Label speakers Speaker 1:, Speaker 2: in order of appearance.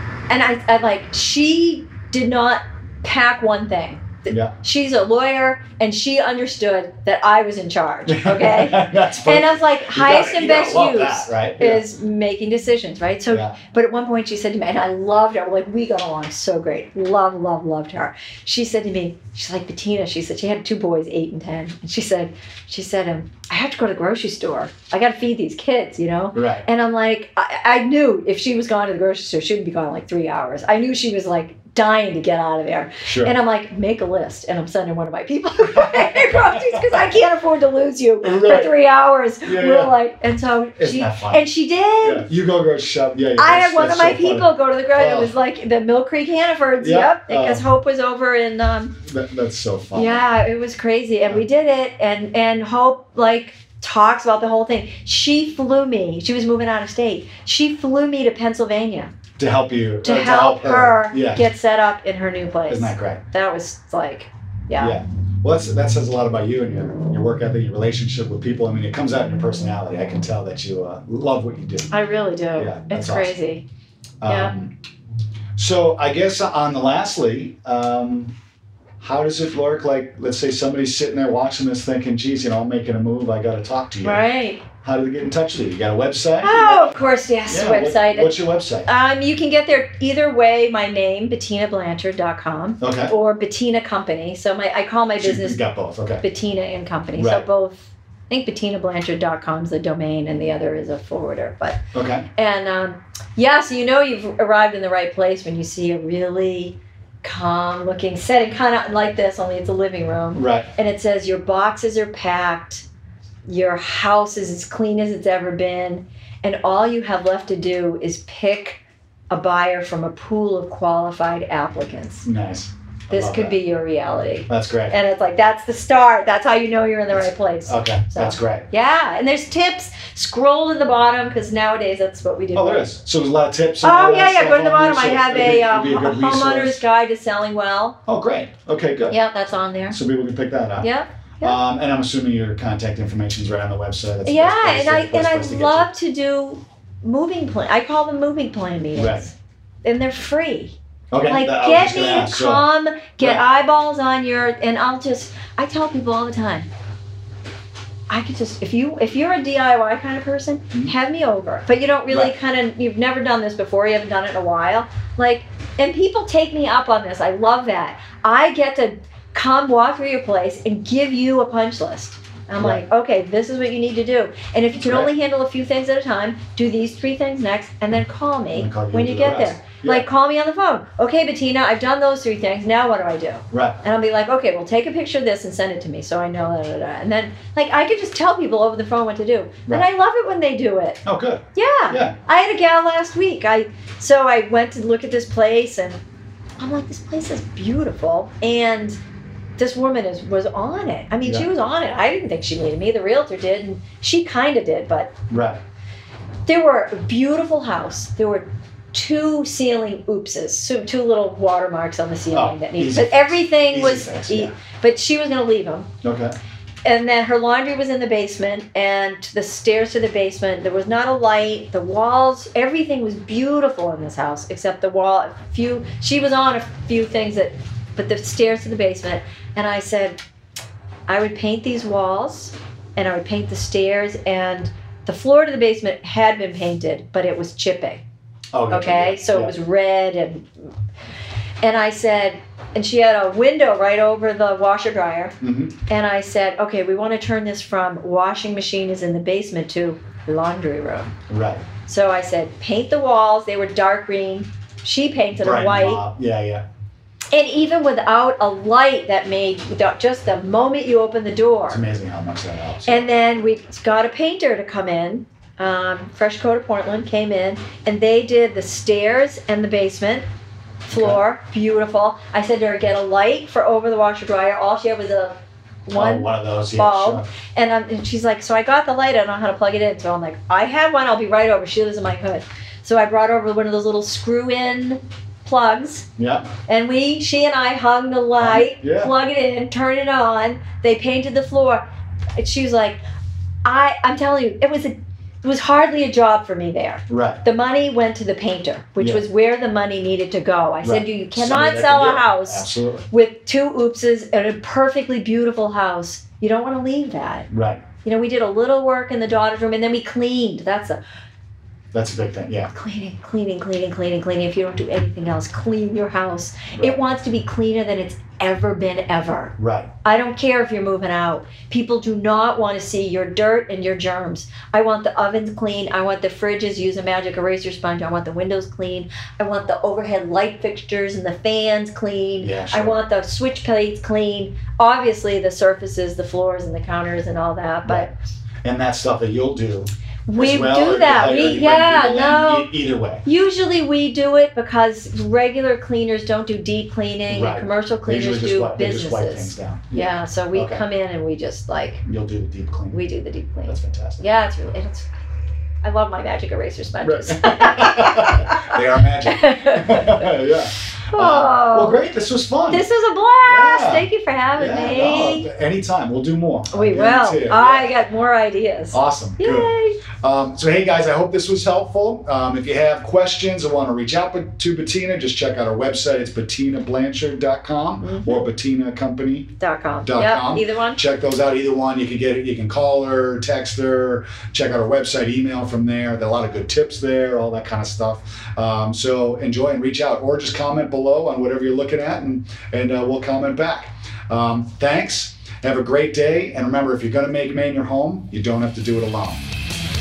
Speaker 1: and I, I like she did not pack one thing.
Speaker 2: Yeah.
Speaker 1: She's a lawyer, and she understood that I was in charge. Okay.
Speaker 2: that's perfect.
Speaker 1: and I was like,
Speaker 2: You gotta-
Speaker 1: highest and
Speaker 2: you gotta
Speaker 1: best
Speaker 2: love
Speaker 1: use
Speaker 2: that, right? Yeah.
Speaker 1: is making decisions, right? So,
Speaker 2: Yeah.
Speaker 1: but at one point she said to me, and I loved her, like we got along so great. Love, love, loved her. She said to me, she's like, Bettina, she said, she had two boys, eight and 10. And she said, she said, um, I have to go to the grocery store. I got to feed these kids, you know?
Speaker 2: Right.
Speaker 1: And I'm like, I, I knew if she was gone to the grocery store, she would be gone in, like three hours. I knew she was like dying to get out of there.
Speaker 2: Sure.
Speaker 1: And I'm like, make a list. And I'm sending one of my people because I can't afford to lose you for
Speaker 2: Right.
Speaker 1: three hours.
Speaker 2: Yeah,
Speaker 1: We're
Speaker 2: yeah.
Speaker 1: like, and so
Speaker 2: Isn't
Speaker 1: she,
Speaker 2: that fun?
Speaker 1: and she did.
Speaker 2: Yeah. You go grocery shop. Yeah. yeah
Speaker 1: I
Speaker 2: that's-
Speaker 1: had one
Speaker 2: that's
Speaker 1: of my
Speaker 2: so funny.
Speaker 1: people go to the grocery. It
Speaker 2: Oh.
Speaker 1: was like the Mill Creek Hannaford's.
Speaker 2: Yeah, Oh.
Speaker 1: Yep, because Hope was over in. Um,
Speaker 2: That, that's so fun.
Speaker 1: yeah, it was crazy, and we did it. And and Hope like talks about the whole thing. She flew me. She was moving out of state. She flew me to Pennsylvania
Speaker 2: To help you.
Speaker 1: to
Speaker 2: uh,
Speaker 1: help her,
Speaker 2: Yeah.
Speaker 1: get set up in her new place.
Speaker 2: Isn't that great?
Speaker 1: that was like, yeah.
Speaker 2: Yeah. Well, that's, that says a lot about you and your, your work ethic, your relationship with people. I mean, it comes out in your personality. I can tell that you uh, love what you do.
Speaker 1: I really do.
Speaker 2: Yeah,
Speaker 1: it's
Speaker 2: that's awesome.
Speaker 1: crazy. Yeah.
Speaker 2: Um, so I guess on the lastly, um, how does it work? Like, let's say somebody's sitting there watching this, thinking, "Geez, you know, I'm making a move. I got to talk to you."
Speaker 1: Right.
Speaker 2: How do they get in touch with you? You got a website?
Speaker 1: Oh, of course, yes.
Speaker 2: Yeah, what-
Speaker 1: website.
Speaker 2: what's your website?
Speaker 1: um, you can get there either way. My name, BettinaBlanchard.com.
Speaker 2: Okay.
Speaker 1: or Bettina Company. So my I call Uh, my
Speaker 2: So you
Speaker 1: business
Speaker 2: got both. Okay.
Speaker 1: Bettina and Company. So
Speaker 2: Right.
Speaker 1: both I think BettinaBlanchard.com is the domain and the other is a forwarder. But
Speaker 2: Okay.
Speaker 1: and um, yeah, so you know you've arrived in the right place when you see a really calm looking setting, kind of like this, only it's a living room,
Speaker 2: Right.
Speaker 1: and it says your boxes are packed, your house is as clean as it's ever been, and all you have left to do is pick a buyer from a pool of qualified applicants.
Speaker 2: Nice. I
Speaker 1: This
Speaker 2: love
Speaker 1: could
Speaker 2: that.
Speaker 1: be your reality.
Speaker 2: That's great.
Speaker 1: And it's like, that's the start. That's how you know you're in the right place.
Speaker 2: Okay.
Speaker 1: So-
Speaker 2: That's great.
Speaker 1: Yeah. And there's tips. Scroll to the bottom because nowadays that's what we do.
Speaker 2: Oh, there is. So there's a lot of tips. and all
Speaker 1: Oh,
Speaker 2: that
Speaker 1: yeah, yeah.
Speaker 2: stuff
Speaker 1: Go to the
Speaker 2: on there,
Speaker 1: bottom. I
Speaker 2: so
Speaker 1: have
Speaker 2: it'd be-
Speaker 1: a, uh,
Speaker 2: it'd be good
Speaker 1: ho- homeowner's
Speaker 2: resource.
Speaker 1: guide to selling well.
Speaker 2: Oh, great. Okay, good.
Speaker 1: Yeah, that's on there.
Speaker 2: So people can pick that up.
Speaker 1: Yeah. Yeah.
Speaker 2: Um, and I'm assuming your contact information is right on the website. That's the
Speaker 1: yeah.
Speaker 2: best place
Speaker 1: And
Speaker 2: to-
Speaker 1: I
Speaker 2: best
Speaker 1: and I
Speaker 2: place to get
Speaker 1: love to do moving plan. I call them moving plan meetings.
Speaker 2: Right.
Speaker 1: And they're free.
Speaker 2: you. Okay,
Speaker 1: like,
Speaker 2: that- I was
Speaker 1: get
Speaker 2: just
Speaker 1: me
Speaker 2: gonna
Speaker 1: to
Speaker 2: ask, so-
Speaker 1: come, get
Speaker 2: Right.
Speaker 1: eyeballs on your, and I'll just, I tell people all the time. I could just if you if you're a DIY kind of person,
Speaker 2: Mhm.
Speaker 1: have me over. But you don't really
Speaker 2: Right.
Speaker 1: kind of you've never done this before. You haven't done it in a while. Like, and people take me up on this. I love that. I get to come walk through your place and give you a punch list. I'm
Speaker 2: Right.
Speaker 1: like, okay, this is what you need to do. And if you can
Speaker 2: Right.
Speaker 1: only handle a few things at a time, do these three things next, and then call me
Speaker 2: And call you
Speaker 1: when
Speaker 2: to
Speaker 1: you
Speaker 2: the rest.
Speaker 1: get there.
Speaker 2: Yeah.
Speaker 1: Like, call me on the phone. Okay, Bettina, I've done those three things. Now what do I do?
Speaker 2: Right.
Speaker 1: And I'll be like, okay, well, take a picture of this and send it to me so I know. Da, da, da. And then, like, I could just tell people over the phone what to do. And
Speaker 2: Right.
Speaker 1: I love it when they do it.
Speaker 2: Oh, good.
Speaker 1: Yeah.
Speaker 2: Yeah.
Speaker 1: I had a gal last week. I so I went to look at this place and I'm like, this place is beautiful. And this woman is was on it. I mean, she
Speaker 2: Yeah.
Speaker 1: was on it. I didn't think she needed me. The realtor did, and she kind of did, but
Speaker 2: Right.
Speaker 1: there were a beautiful house. There were two ceiling oopses, so two little watermarks on the ceiling
Speaker 2: Oh,
Speaker 1: that needed.
Speaker 2: easy
Speaker 1: But
Speaker 2: fix.
Speaker 1: everything
Speaker 2: Easy
Speaker 1: was,
Speaker 2: fix,
Speaker 1: e-
Speaker 2: yeah.
Speaker 1: but she was going to leave them.
Speaker 2: Okay.
Speaker 1: And then her laundry was in the basement, and the stairs to the basement. There was not a light. The walls, everything was beautiful in this house except the wall. A few. She was on a few things that, but the stairs to the basement. And I said, I would paint these walls, and I would paint the stairs and. The floor to the basement had been painted, but it was chipping
Speaker 2: Oh, gotcha,
Speaker 1: okay
Speaker 2: yeah,
Speaker 1: so
Speaker 2: yeah.
Speaker 1: it was red and and i said and she had a window right over the washer dryer
Speaker 2: Mhm.
Speaker 1: and i said okay we want to turn this from washing machine is in the basement to laundry room
Speaker 2: Right.
Speaker 1: so i said paint the walls they were dark green she painted them
Speaker 2: Bright
Speaker 1: white
Speaker 2: mob. Yeah, yeah.
Speaker 1: and even without a light that made without just the moment you open the door
Speaker 2: It's amazing how much that helps.
Speaker 1: and then we got a painter to come in. Um, Fresh Coat of Portland came in, and they did the stairs and the basement, floor, beautiful. I said to her, get a light for over the washer dryer. All she had was a
Speaker 2: oh,
Speaker 1: one.
Speaker 2: one of those. Yeah,
Speaker 1: bulb.
Speaker 2: sure.
Speaker 1: And, I'm, and she's like, so I got the light. I don't know how to plug it in. So I'm like, I have one. I'll be right over. She lives in my hood. So I brought over one of those little screw in plugs.
Speaker 2: Yep.
Speaker 1: And we, she and I hung the light,
Speaker 2: yeah.
Speaker 1: plug it in, turn it on. They painted the floor. And she was like, I, I'm telling you, it was a, it was hardly a job for me there.
Speaker 2: Right.
Speaker 1: The money went to the painter, which
Speaker 2: Yeah.
Speaker 1: was where the money needed to go. I said
Speaker 2: Right.
Speaker 1: to you, you
Speaker 2: Somebody
Speaker 1: cannot
Speaker 2: that
Speaker 1: sell
Speaker 2: can
Speaker 1: a
Speaker 2: do it.
Speaker 1: house
Speaker 2: Absolutely.
Speaker 1: with two oopses and a perfectly beautiful house. You don't want to leave that.
Speaker 2: Right.
Speaker 1: You know, we did a little work in the daughter's room and then we cleaned. That's a
Speaker 2: That's a big thing. Yeah.
Speaker 1: cleaning, cleaning, cleaning, cleaning, cleaning. If you don't do anything else, clean your house. It
Speaker 2: Right.
Speaker 1: wants to be cleaner than it's ever been ever.
Speaker 2: Right.
Speaker 1: I don't care if you're moving out. People do not want to see your dirt and your germs. I want the ovens clean. I want the fridges use a magic eraser sponge. I want the windows clean. I want the overhead light fixtures and the fans clean.
Speaker 2: Yeah.
Speaker 1: I
Speaker 2: Sure.
Speaker 1: want the switch plates clean. Obviously, the surfaces, the floors, and the counters, and all that. But
Speaker 2: and that stuff that you'll do.
Speaker 1: we
Speaker 2: as well, or
Speaker 1: do
Speaker 2: you
Speaker 1: that.
Speaker 2: hire
Speaker 1: We
Speaker 2: anybody
Speaker 1: yeah
Speaker 2: to do that,
Speaker 1: no.
Speaker 2: e- Either way.
Speaker 1: Usually we do it because regular cleaners don't do deep cleaning.
Speaker 2: Right.
Speaker 1: And commercial
Speaker 2: They usually
Speaker 1: cleaners
Speaker 2: just
Speaker 1: do
Speaker 2: wipe, they just wipe things
Speaker 1: businesses.
Speaker 2: down.
Speaker 1: Yeah, so we
Speaker 2: Okay.
Speaker 1: come in and we just like
Speaker 2: You'll do the deep clean.
Speaker 1: we do the deep cleaning.
Speaker 2: That's fantastic.
Speaker 1: Yeah, it's really. It's, I love my magic eraser sponges.
Speaker 2: they are magic. yeah. Well,
Speaker 1: oh,
Speaker 2: great. This was fun.
Speaker 1: this was a blast!
Speaker 2: Yeah.
Speaker 1: Thank you for having
Speaker 2: yeah,
Speaker 1: me.
Speaker 2: no, anytime. We'll do more. I
Speaker 1: we will.
Speaker 2: guarantee it.
Speaker 1: I
Speaker 2: Yeah.
Speaker 1: got more ideas.
Speaker 2: Awesome. Good.
Speaker 1: Yay!
Speaker 2: Um, so, hey guys, I hope this was helpful. Um, if you have questions or want to reach out to Bettina, just check out our website. It's bettinablanchard.com
Speaker 1: Mm-hmm.
Speaker 2: or Bettina Company
Speaker 1: Dot com.
Speaker 2: Dot
Speaker 1: yep,
Speaker 2: com.
Speaker 1: either one.
Speaker 2: check those out. Either one, you can get you can call her, text her, check out her website, email from there. There are a lot of good tips there, all that kind of stuff. Um, so enjoy and reach out, or just comment below on whatever you're looking at, and and uh, we'll comment back. Um, thanks. Have a great day, and remember, if you're going to make Maine your home, you don't have to do it alone.